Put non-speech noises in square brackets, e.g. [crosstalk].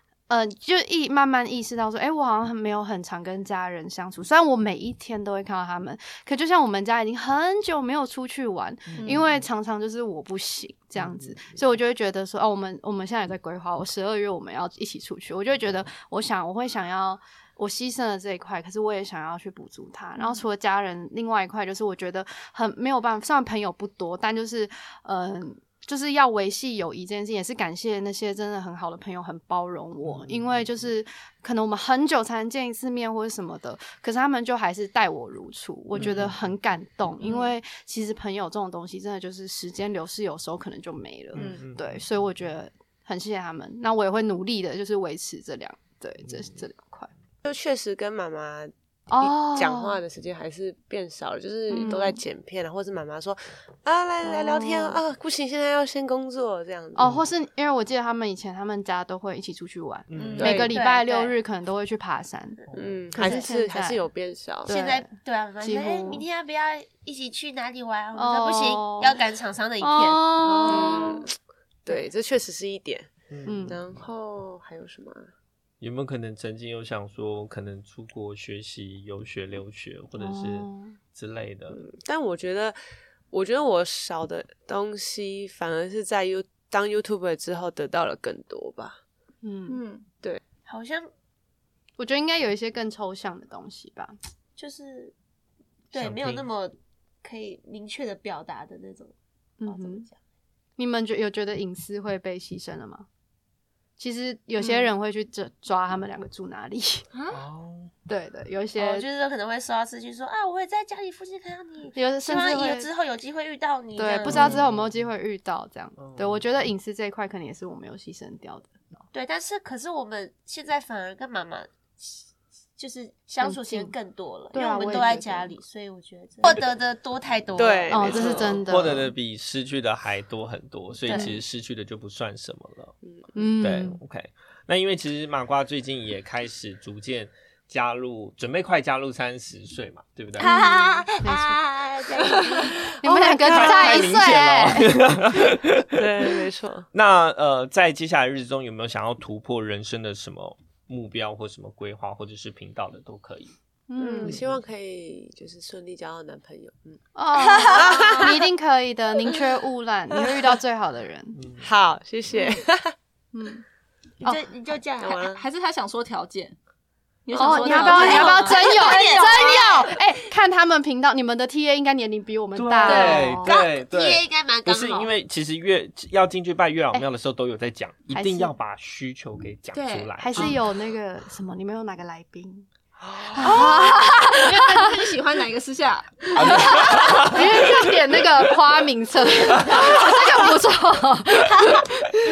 呃，就意慢慢意识到说，哎、我好像很没有很常跟家人相处。虽然我每一天都会看到他们，可就像我们家已经很久没有出去玩，因为常常就是我不行这样子，所以我就会觉得说，哦，我们我们现在也在规划，我十二月我们要一起出去，我就会觉得，我想我会想要。我牺牲了这一块，可是我也想要去补足它。然后除了家人，另外一块就是我觉得很没有办法，虽然朋友不多，但就是嗯、就是要维系友谊这件事，情，也是感谢那些真的很好的朋友，很包容我，因为就是可能我们很久才能见一次面或者什么的，可是他们就还是待我如初，我觉得很感动，因为其实朋友这种东西真的就是时间流逝，有时候可能就没了，嗯对，所以我觉得很谢谢他们，那我也会努力的，就是维持这两对这这两块就确实跟妈妈哦讲话的时间还是变少了，就是嗯都在剪片啊，或是妈妈说啊来来聊天啊，啊不行，现在要先工作这样子。哦，或是因为我记得他们以前他们家都会一起出去玩，嗯，对每个礼拜对六对日可能都会去爬山，嗯，可是还是现在还是有变少。对现在对啊，妈妈几说乎哎，明天要不要一起去哪里玩？我们说不哦行，要赶厂商的影片。哦嗯，对，这确实是一点。嗯然后还有什么啊？有没有可能曾经有想说，可能出国学习、游学、留学，或者是哦之类的？但我觉得，我觉得我少的东西反而是在 You 当 YouTuber 之后得到了更多吧。 [laughs] 嗯，嗯，好像我觉得应该有一些更抽象的东西吧。就是对想没有那听么可以明确的表达的那种，不知道嗯怎么哼，讲。你们觉有觉得隐私会被牺牲了吗？其实有些人会去抓抓他们两个住哪里，啊哦，对的，有一些、哦，就是可能会收到私信说啊，我也在家里附近看到你，有希甚望至以后会之后有机会遇到你。这对，样不知道之后有没有机会遇到这样。嗯对我觉得隐私这一块可能也是我们有牺牲掉的。对，但是可是我们现在反而跟妈妈就是相很处时间近更多了，因对为啊我们我都也在觉家得里，所以我觉得这获得的多太多了。对哦没，这是 [laughs] 错真的，获得的比失去的还多很多，所以对其实失去的就不算什么了。嗯，对，OK。那因为其实麻瓜最近也开始逐渐加入，准备快加入三十岁嘛，对不对？ [laughs] 啊错啊！这样你们两个差哦太一明岁、欸，显了。哦对，没错。那呃，在接下来日子中，有没有想要突破人生的什么目标或什么规划，或者是频道的都可以？[laughs] 嗯嗯，[laughs] 我，希望可以就是顺利交到男朋友。嗯，哦，你一定可以的，宁缺毋滥，你会遇到最好的 [laughs] 人。好，谢谢。嗯，你就你就这样完还 [laughs] 了啊，还是他想说条件，你有想哦，说你要条不要，件你要不要吗真有，真有真有？哎，看他们频道，你们的 TA 应该年龄比我们大哦。对对也对应。该蛮不刚是好因。为，其实月要进去拜月老庙的时候都有在讲，一还定是要把需求给讲对出来。啊还是有那个什么，你们有哪个来宾？ [laughs] 你要看自己喜欢哪一个 [laughs] 私下？ [laughs] 啊因为在点那个花名册， [laughs] 这个不错。哦